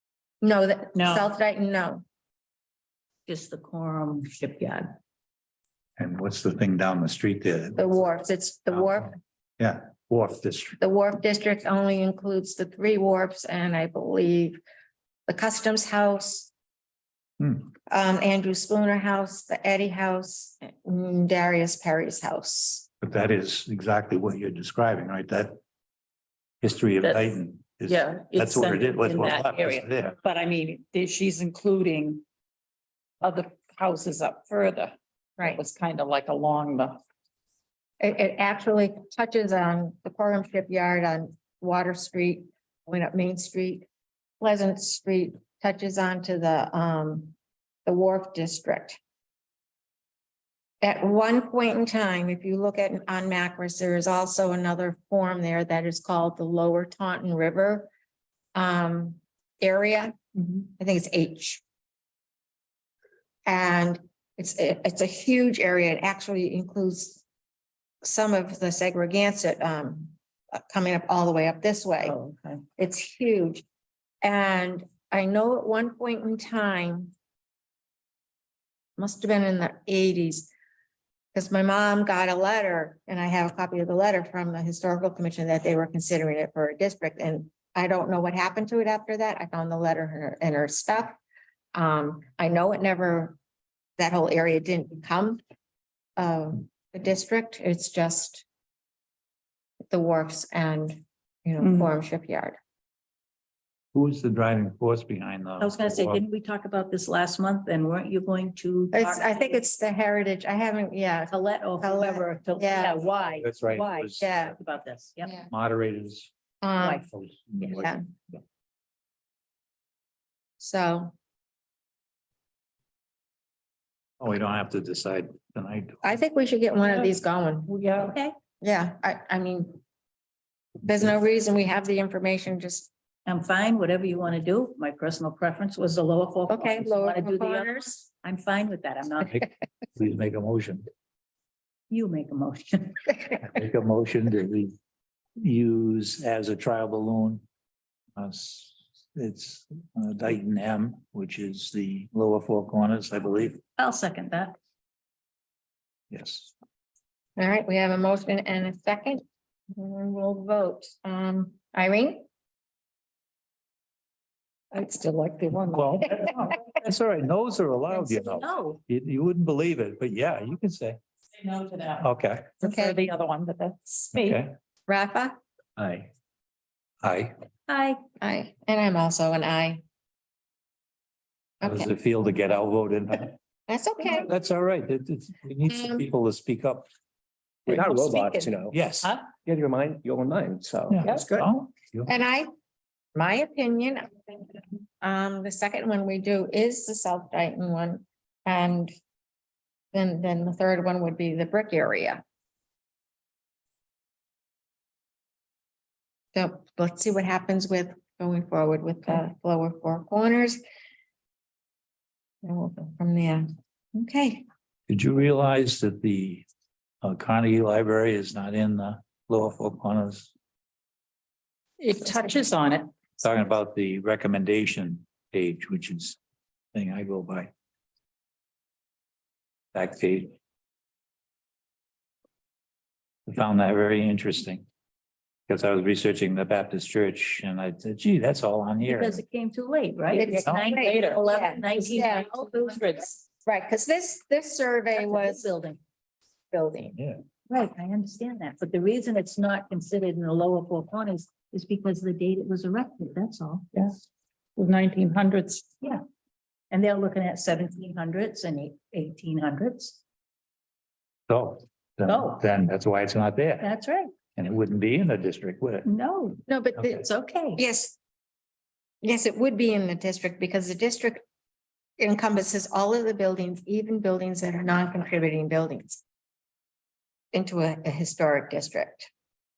No, that, No. South Dayton, no. Just the Corum shipyard. And what's the thing down the street there? The wharfs, it's Oh. the wharf, Yeah, wharf district. the wharf district only includes the three wharfs and I believe the Customs House, Hmm. um, Andrew Spooner House, the Eddie House, and Darius Perry's house. But that is exactly what you're describing, right? That history of That's- Dayton. is- Yeah. That's what it is, what's in what's that left is area. there. But I mean, there- she's including other houses up further. It Right. was kind of like along the, It, it actually touches on the Corum Shipyard on Water Street, went up Main Street. Pleasant Street touches on to the, um, the Wharf District. At one point in time, if you look at, on Macris, there is also another form there that is called the Lower Taunton River, um, area. Mm-hmm. I think it's H. And it's, a- it's a huge area. It actually includes some of the Segregansett, um, uh, coming up all the way up this way. oh, okay. It's huge. And I know at one point in time, must have been in the eighties, because my mom got a letter, and I have a copy of the letter from the historical commission that they were considering it for a district, and I don't know what happened to it after that. I found the letter in her, in her stuff. Um, I know it never, that whole area didn't become um, a district. It's just the wharfs and, you know, Mhm. Forum Shipyard. Who is the driving force behind the? I was gonna say, didn't we talk about this last month and weren't you going to? It's, talk I think it's the heritage. I haven't, yeah. to Colette or Colette, whoever, to- yeah. yeah, why? That's right. it Why? was Yeah. About this, yeah. Moderators. Um, Yeah. so Oh, we don't have to decide tonight. I think we should get one of these going. Well, yeah, Okay, Yeah, I, I mean, there's no reason we have the information, just, I'm fine, whatever you want to do. My personal preference was the lower four. Okay, corners. You lower wanna do four the other one? corners. I'm fine with that. I'm not, Please make a motion. you make a motion. Make a motion that we use as a trial balloon. uh, s- It's uh, Dayton M, which is the lower four corners, I believe. I'll second that. Yes. all right, we have a motion and a second. And we'll vote. Um, Irene? I'd still like the one. Well, that's all right. No's are allowed, you know. No, You, you wouldn't believe it, but yeah, you can say, Say no to that. okay, Prefer Okay. the other one, but that's me. okay. Rafa? Aye. Aye. I, Aye, and I'm also an aye. How does Okay, it feel to get outvoted? that's okay. That's all right. It, it's, we need some Um, people to speak up. We're not Who's robots, speaking? you know. Yes. Huh? You have your mind, your own mind, so. Yeah. that's good. Oh, you- And I, my opinion, I think, um, the second one we do is the South Dayton one and then, then the third one would be the brick area. So let's see what happens with going forward with the lower four corners. And we'll go from there. Okay, Did you realize that the uh, Carnegie Library is not in the lower four corners? It touches on it. Talking about the recommendation page, which is the thing I go by. Back page. I found that very interesting. Because I was researching the Baptist church and I said, gee, that's all on here. because it came too late, right? It's Nine- late, Eleven, yeah. nineteen, Yeah. right, because this, this survey was Building. building. Right, I understand that, but the reason it's not considered in the lower four corners is because the date it was erected, that's all. Yes. Nineteen hundreds. And they're looking at seventeen hundreds and eighteen hundreds. So then, Oh. then that's why it's not there. That's right. And it wouldn't be in the district, would it? No, No, but the, Okay. it's okay. Yes. Yes, it would be in the district because the district encompasses all of the buildings, even buildings that are non-contributing buildings into a, a historic district.